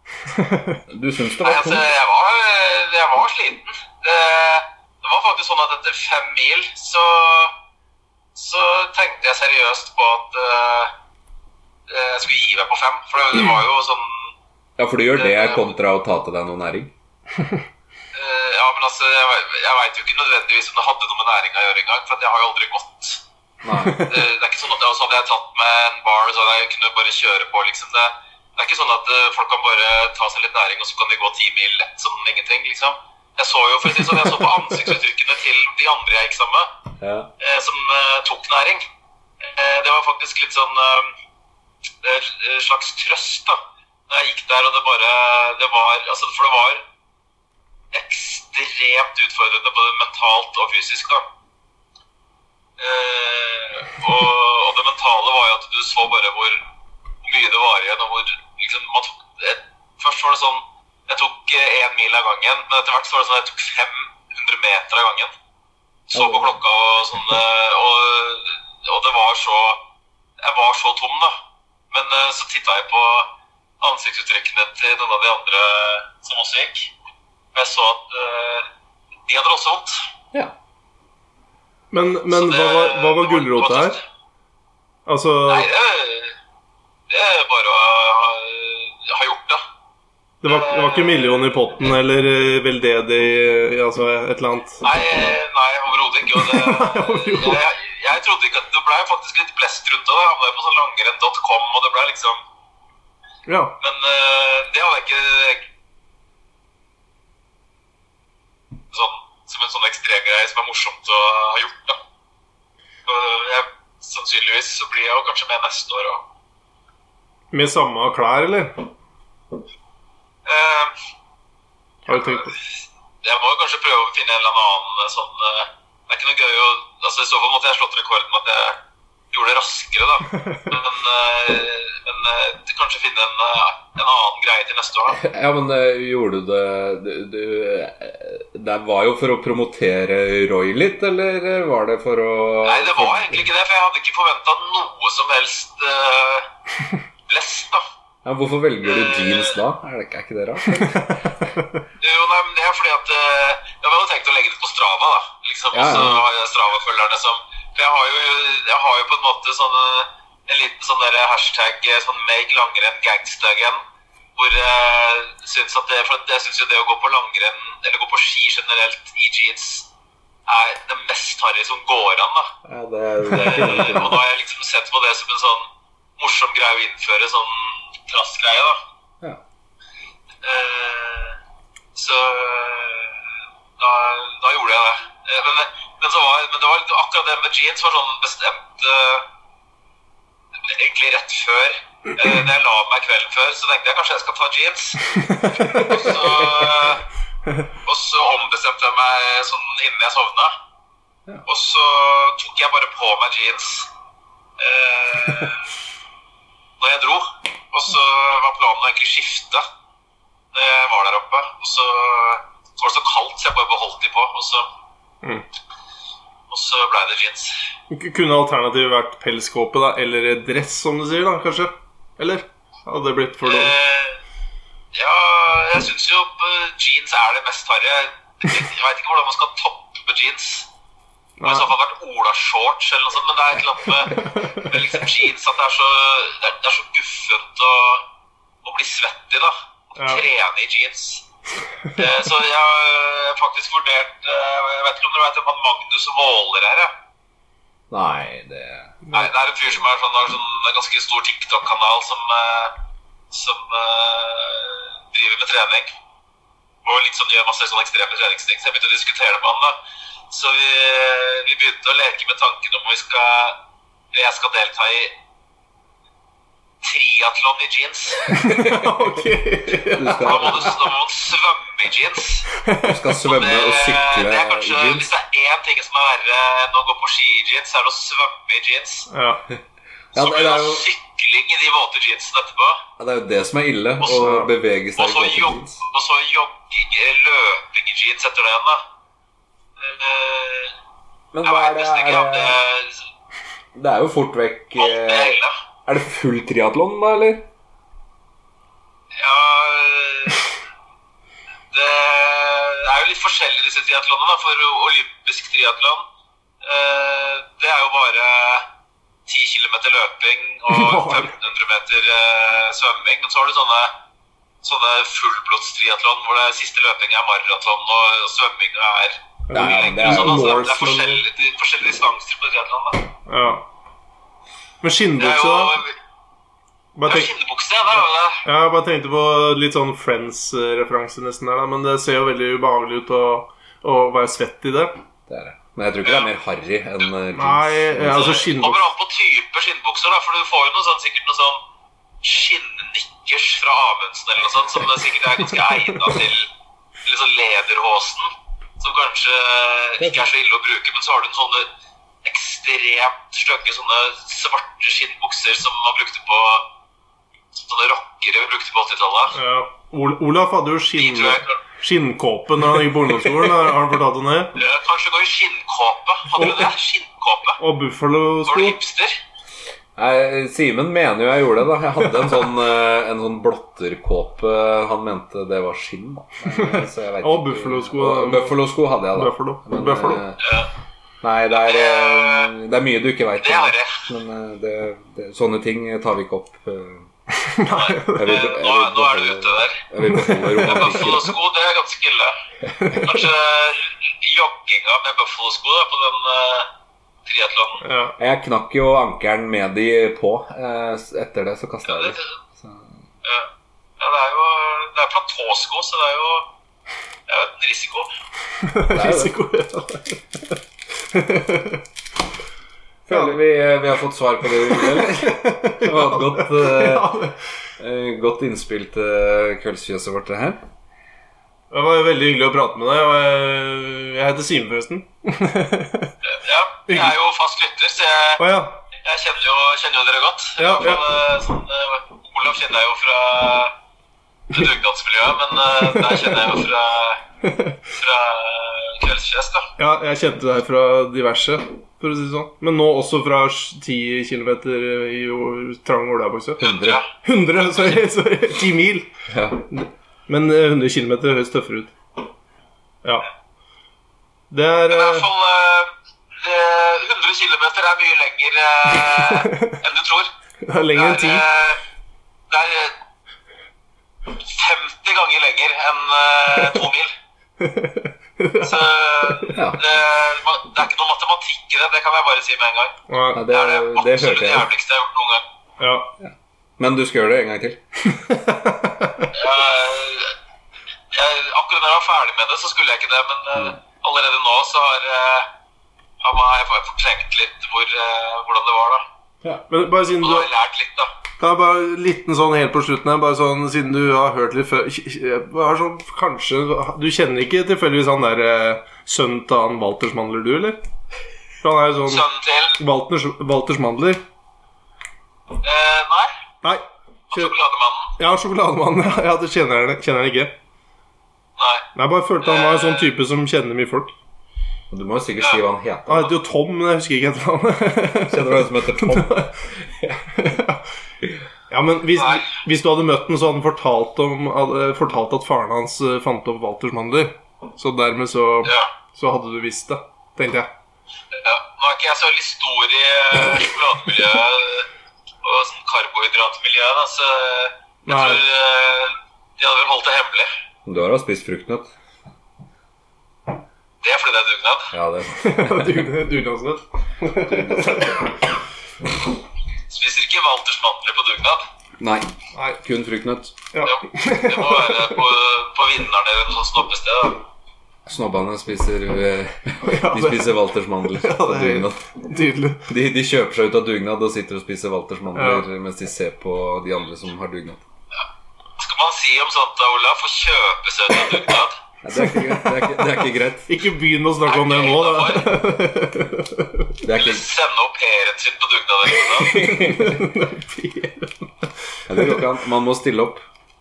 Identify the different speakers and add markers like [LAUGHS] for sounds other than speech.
Speaker 1: Du syns det
Speaker 2: Nei,
Speaker 1: var
Speaker 2: altså,
Speaker 1: tungt?
Speaker 2: jeg var, eh, jeg var sliten. Det, det var faktisk sånn at etter fem mil så, så tenkte jeg seriøst på at eh, jeg skulle gi meg på fem. For det var jo sånn
Speaker 1: Ja, for du gjør det kontra å ta til deg noe næring?
Speaker 2: eh, Ja, men altså, jeg, ve- jeg veit jo ikke nødvendigvis om det hadde noe med næringa å gjøre engang, for det har jo aldri gått.
Speaker 1: Nei.
Speaker 2: Det, det er ikke sånn at altså, Hadde jeg tatt med en bar, så hadde jeg kunne bare kjøre på, liksom. Det, det er ikke sånn at eh, folk kan bare ta seg litt næring, og så kan de gå ti mil lett som ingenting, liksom. Jeg så jo for å si det sånn, jeg så på ansiktsuttrykkene til de andre jeg gikk sammen med.
Speaker 1: Ja.
Speaker 2: eh, som eh, tok næring. Eh, det var faktisk litt sånn eh, det er en slags trøst da. Når jeg gikk der og det bare det var, altså, For det var ekstremt utfordrende både mentalt og fysisk. da. Eh, og, og det mentale var jo at du så bare hvor, hvor mye det var igjen. og hvor liksom, man tok, eh, Først var det sånn Jeg tok én mil av gangen, men etter hvert så var det sånn jeg tok 500 meter av gangen så på klokka og sånn, eh, og, og det var så Jeg var så tom, da. Men eh, så titta jeg på ansiktsuttrykkene til noen av de andre som også gikk. Og jeg så at eh, de hadde det også vondt.
Speaker 1: ja.
Speaker 3: Men,
Speaker 2: Så
Speaker 3: men
Speaker 2: det-
Speaker 3: hva var, hva var
Speaker 2: det
Speaker 3: gulrota
Speaker 2: det var
Speaker 3: her?
Speaker 2: tøft.
Speaker 3: Altså
Speaker 2: Nei, det, det er bare å ha, ha gjort det.
Speaker 3: Det var, det var ikke million i potten eller eh, veldedig eh, altså et eller annet? [LAUGHS]
Speaker 2: Nei, nei overhodet ikke. Og det, [LAUGHS]
Speaker 3: overhodet.
Speaker 2: jeg, jeg trodde ikke at Det blei faktisk litt blest rundt av det. Jeg havna jo på sånn langrenn.com, og det blei liksom
Speaker 3: Ja.
Speaker 2: Men eh, det hadde jeg ikke sånn, som en sånn ekstremgreie som er morsomt å ha gjort. da. Og jeg, sannsynligvis så blir jeg jo kanskje med neste år òg.
Speaker 3: Med samme klær, eller? Har du tenkt på
Speaker 2: Eh, jeg må jo kanskje prøve å finne en eller annen eh, sånn eh, Det er ikke noe gøy å altså I så fall måtte jeg slått rekorden med at jeg gjorde det raskere, da. Men, eh, men eh, kanskje finne en, eh, en annen greie til neste år, da.
Speaker 1: [LAUGHS] Ja, men eh, gjorde du det du, du, eh, Det var jo for å promotere Roy litt, eller eh, var det for å
Speaker 2: Nei, det var egentlig ikke det, for jeg hadde ikke forventa noe som helst uh,
Speaker 1: [LAUGHS]
Speaker 2: blest, da.
Speaker 1: ja, Hvorfor velger du jeans da? Er det ikke, er ikke det rart?
Speaker 2: Jo, nei, men det er fordi at eh, Jeg hadde tenkt å legge det på Strava, da. Liksom,
Speaker 1: Ja, ja.
Speaker 2: Så har jeg Strava-følgerne som For jeg har jo, jeg har jo på en måte sånn eh, en liten sånn der hashtag eh, sånn make langrenn gangsta again. Hvor jeg syns at det For at jeg syns jo det å gå på langrenn, eller gå på ski generelt, i jeans, er det mest harry som går an, da.
Speaker 1: [LAUGHS] Ja, det, det er
Speaker 2: Eh, og
Speaker 1: ikke noe.
Speaker 2: da har jeg liksom sett på det som en sånn morsom greie å innføre, sånn trassgreie, da.
Speaker 1: Ja.
Speaker 2: Eh, så eh, da, da gjorde jeg det. Eh, Men, men, så var, men det var litt- akkurat det med jeans var sånn bestemt eh, Egentlig rett før. Eh, da jeg la meg kvelden før, så tenkte jeg kanskje jeg skal ta jeans. Og så, eh, og så ombestemte jeg meg sånn innen jeg sovna. Og så tok jeg bare på meg jeans eh, når jeg dro. Og så var planen å egentlig skifte når jeg var der oppe. Og så, så var det så kaldt, så jeg bare beholdt de på. Og så,
Speaker 3: Mm.
Speaker 2: og så ble det jeans.
Speaker 3: K- Kunne alternativet vært pelskåpe, da? Eller et dress, som du sier, da, kanskje? Eller? Hadde det blitt for dårlig?
Speaker 2: Eh, ja, jeg syns jo eh, jeans er det mest harry. Jeg veit ikke hvordan man skal toppe jeans. Det må i så fall vært olashorts eller noe sånt, men det er et eller annet med, med liksom jeans at det er så, det er, det er så guffent å, å bli svettig, da. Å
Speaker 3: Ja.
Speaker 2: trene i jeans. Eh, så jeg har faktisk vurdert eh, Jeg vet ikke om dere vet hvem han Magnus Våler er? Ja.
Speaker 1: Nei, det
Speaker 2: Nei, det er en fyr som er sånn, har sånn en ganske stor TikTok-kanal som, eh, som eh, driver med trening. Og liksom gjør masse sånn ekstreme treningsting, så jeg begynte å diskutere det med han. da. Så vi, vi begynte å leke med tanken om vi skal, jeg skal delta i triatlon i jeans.
Speaker 3: [LAUGHS] ok.
Speaker 1: Du
Speaker 2: Da
Speaker 1: skal,
Speaker 2: må du, da må man svømme i jeans. Eh,
Speaker 1: du skal svømme og sykle
Speaker 2: det er
Speaker 1: i
Speaker 2: kanskje,
Speaker 1: jeans.
Speaker 2: Hvis det er én ting som er verre enn å gå på ski i jeans, så er det å svømme i jeans.
Speaker 3: Ja.
Speaker 1: Ja,
Speaker 2: så
Speaker 1: det
Speaker 2: blir
Speaker 1: er
Speaker 2: det
Speaker 1: jo
Speaker 2: sykling i de våte jeansene etterpå.
Speaker 1: Ja, Det er jo det som er ille,
Speaker 2: Og
Speaker 1: å
Speaker 3: så-
Speaker 1: bevege seg
Speaker 2: Og
Speaker 1: i
Speaker 2: så
Speaker 1: våte
Speaker 2: jog-
Speaker 1: jeans.
Speaker 2: og så jogging eller løping i jeans etter det igjen, da. Eh,
Speaker 1: Men
Speaker 2: Jeg
Speaker 1: hva er
Speaker 2: vet
Speaker 1: det, eh,
Speaker 2: nesten ikke eh, om
Speaker 1: er
Speaker 2: det
Speaker 1: det Det er jo fort vekk
Speaker 2: Alt det
Speaker 1: eh,
Speaker 2: hele.
Speaker 1: Er det full triatlon, da, eller?
Speaker 2: Ja eh, Det er jo litt forskjellig disse triatlonene, da. For olympisk triatlon eh, Det er jo bare 10 km løping
Speaker 1: [LAUGHS]
Speaker 2: og
Speaker 3: Bare.
Speaker 2: 1500 meter eh, svømming. Men så har du sånne, sånne fullblodstriatlon hvor det siste løping er maraton og svømming er
Speaker 1: Ja, ja, men det er
Speaker 2: sånn,
Speaker 1: jo
Speaker 2: altså, det er
Speaker 1: Norseman.
Speaker 2: forskjellige, de- forskjellige distanser på triatlon. da.
Speaker 3: ja.
Speaker 2: Det
Speaker 3: Men
Speaker 2: er
Speaker 3: skinnbukse,
Speaker 2: jo
Speaker 3: da? Bare
Speaker 2: det er
Speaker 3: tenk,
Speaker 2: jo skinnebukse, ja, det er jo det.
Speaker 3: ja, jeg bare tenkte på litt sånn Friends-referanse nesten der, da. Men det ser jo veldig ubehagelig ut å, å være svett i det.
Speaker 1: Det er det. Men jeg tror ikke det er mer harry enn eh, jeans.
Speaker 3: Nei, ja, altså
Speaker 2: Kommer
Speaker 3: skinnbukse
Speaker 2: an på type skinnbukser, da, for du får jo noe sånn, sikkert noe sånn skinnnikkers fra Amundsen eller noe sånt, som det sikkert er ganske egna til eller sånn lederhosen, som kanskje ikke er så ille å bruke, men så har du en sånne ekstremt stygge sånne svarte skinnbukser som man brukte på sånne rockere vi brukte på 80-tallet.
Speaker 3: ja. Ol Olaf hadde jo
Speaker 2: De
Speaker 3: skinn,
Speaker 2: tror jeg kan-
Speaker 3: skinnkåpe når han gikk på ungdomsskolen. Har har han fortalt om det?
Speaker 2: Ja, Kanskje gå i skinnkåpe. Hadde du det? Skinnkåpe.
Speaker 3: Og
Speaker 2: Var du
Speaker 3: Buffalo-sko.
Speaker 2: hipster?
Speaker 1: Nei, Simen mener jo jeg gjorde det, da. Jeg hadde en sånn, eh, en sånn blotterkåpe. Han mente det var skinn, da. Nei, eh, så jeg vet
Speaker 3: [LAUGHS] Og
Speaker 1: ikke.
Speaker 3: buffalosko.
Speaker 1: Og Buffalosko hadde jeg, da.
Speaker 3: Buffalo.
Speaker 1: Men, eh,
Speaker 3: Buffalo.
Speaker 1: Nei, det er, eh, det er mye du ikke veit.
Speaker 2: Det har jeg.
Speaker 1: Men eh, det, det, sånne ting tar vi ikke opp. eh.
Speaker 3: Nei.
Speaker 1: Jeg vil- jeg
Speaker 2: Eh, Nå,
Speaker 1: vil
Speaker 2: nå er du
Speaker 1: beholde-
Speaker 2: ute der.
Speaker 1: Jeg vil
Speaker 2: [LAUGHS]
Speaker 1: beholde romantikken.
Speaker 2: Buffalo-sko, det er ganske ille. Kanskje jogginga med Buffalo-sko da, på den uh, triatlonen.
Speaker 3: Ja.
Speaker 1: Jeg knakk jo ankelen med de på. eh, s- Etter det så kasta
Speaker 2: Ja,
Speaker 1: jeg
Speaker 2: det,
Speaker 1: det.
Speaker 2: ja. ja, det er jo det er platåsko, så det er jo det er jo en risiko.
Speaker 1: er jo [LAUGHS]
Speaker 3: Risiko.
Speaker 1: Føler vi, eh, vi har fått svar på det vi ville, eller? Det var et godt, eh, eh, godt innspill til kveldsfjøset vårt, det her.
Speaker 3: Det var jo veldig hyggelig å prate med deg. Og jeg- jeg heter Simen, forresten. [LAUGHS]
Speaker 2: Ja, jeg er jo fast lytter, så jeg,
Speaker 3: Å ja.
Speaker 2: jeg kjenner, jo, kjenner jo dere godt.
Speaker 3: Ja, ja.
Speaker 2: Men, eh, sånn, eh, Olav kjenner jeg jo fra det dugnadsmiljøet, men eh, der kjenner jeg jo fra, fra kveldsfjes, da.
Speaker 3: ja. Jeg kjente deg fra diverse, for å si det sånn. Men nå også fra 10 km i o- trang olabukse.
Speaker 1: [LAUGHS] 100.
Speaker 3: 100, sorry, [LAUGHS] sorry. 10 mil.
Speaker 1: Ja.
Speaker 3: Men eh, 100 km høres tøffere ut. Ja. Det
Speaker 2: Men
Speaker 3: er
Speaker 2: i
Speaker 3: eh,
Speaker 2: hvert fall eh, eh, 100 km er mye lenger eh, enn du tror.
Speaker 3: det er lenger enn 10. [LAUGHS]
Speaker 2: eh, det er eh, 50 ganger lenger enn eh, to mil. Så
Speaker 1: Ja.
Speaker 2: det, man- det er ikke noe matematikk i det, det kan jeg bare si med en gang.
Speaker 3: Nei,
Speaker 1: Nei, det,
Speaker 2: Det er det
Speaker 1: det
Speaker 2: absolutt
Speaker 1: hørte
Speaker 2: det
Speaker 1: jeg.
Speaker 2: jævligste jeg har gjort noen gang.
Speaker 3: Ja.
Speaker 1: Men du skal gjøre det en gang til.
Speaker 2: Eh, jeg, akkurat da jeg var ferdig med det, så skulle jeg ikke det, men eh, allerede nå så har, eh, har man- har jeg fortrengt litt hvor, eh, hvordan det var, da.
Speaker 3: Men bare siden
Speaker 2: Og da har
Speaker 3: du
Speaker 2: jeg lært litt, da.
Speaker 3: Det er bare en liten sånn helt på slutten her, bare sånn siden du har hørt litt før bare sånn, Kanskje Du kjenner ikke tilfeldigvis han der eh, sønnen til han Walters Mandler, du, eller? For han er jo sånn
Speaker 2: Sønnen til
Speaker 3: Walters, Walters Mandler.
Speaker 2: eh, Nei,
Speaker 3: Nei.
Speaker 2: og
Speaker 3: kjø-
Speaker 2: sjokolademannen.
Speaker 3: Ja, Sjokolademannen. [LAUGHS] Ja, ja, du kjenner han kjenner han ikke.
Speaker 2: Nei.
Speaker 3: Nei, Jeg bare følte han var en sånn type som kjenner mye folk.
Speaker 1: Og Du må jo sikkert si hva han heter.
Speaker 3: Han heter jo Tom, men jeg husker ikke etternavnet.
Speaker 1: [LAUGHS] Kjenner du en som heter Tom?
Speaker 3: [LAUGHS] Ja, men hvis,
Speaker 2: Nei.
Speaker 3: hvis du hadde møtt den, så hadde han fortalt, om, hadde fortalt at faren hans eh, fant opp Walters Mandler. Så dermed så,
Speaker 2: Ja.
Speaker 3: så hadde du visst det, tenkte jeg.
Speaker 2: ja. Nå er ikke jeg så veldig stor i eh, sjokolademiljøet og sånn karbohydratmiljøet, da, så jeg
Speaker 3: [LAUGHS] Nei.
Speaker 2: tror eh, de hadde vel holdt det hemmelig.
Speaker 1: Du har da spist fruktnøtt?
Speaker 2: Det er fordi det er dugnad.
Speaker 1: Ja, det
Speaker 3: Dugne- Dugnadsnøtt.
Speaker 1: [LAUGHS]
Speaker 2: Spiser ikke Walters mandler på dugnad.
Speaker 1: Nei.
Speaker 3: Nei.
Speaker 1: Kun fruktnøtt.
Speaker 3: Ja.
Speaker 2: Jo, det må være på, på vinnerne eller noe sånt snobbested. da.
Speaker 1: Snobbene spiser eh,
Speaker 3: [LAUGHS] Ja,
Speaker 1: De
Speaker 3: det-
Speaker 1: spiser Walters mandler
Speaker 3: Ja,
Speaker 1: på
Speaker 3: det er-
Speaker 1: dugnad.
Speaker 3: Tydelig.
Speaker 1: De, de kjøper seg ut av dugnad og sitter og spiser Walters mandler mens de ser på de andre som har dugnad.
Speaker 2: Skal man si om sånt da, Olav? Få kjøpe seg ut av dugnad?
Speaker 1: Nei, det, er ikke, greit. det, er ikke, det er ikke greit.
Speaker 3: Ikke begynn å snakke om det nå, da.
Speaker 1: Det er
Speaker 2: Eller
Speaker 1: ikke,
Speaker 2: sende au pairen sin på dugnad? eller noe sånt?
Speaker 3: [LAUGHS]
Speaker 1: ja, det går ikke an. Man må stille opp.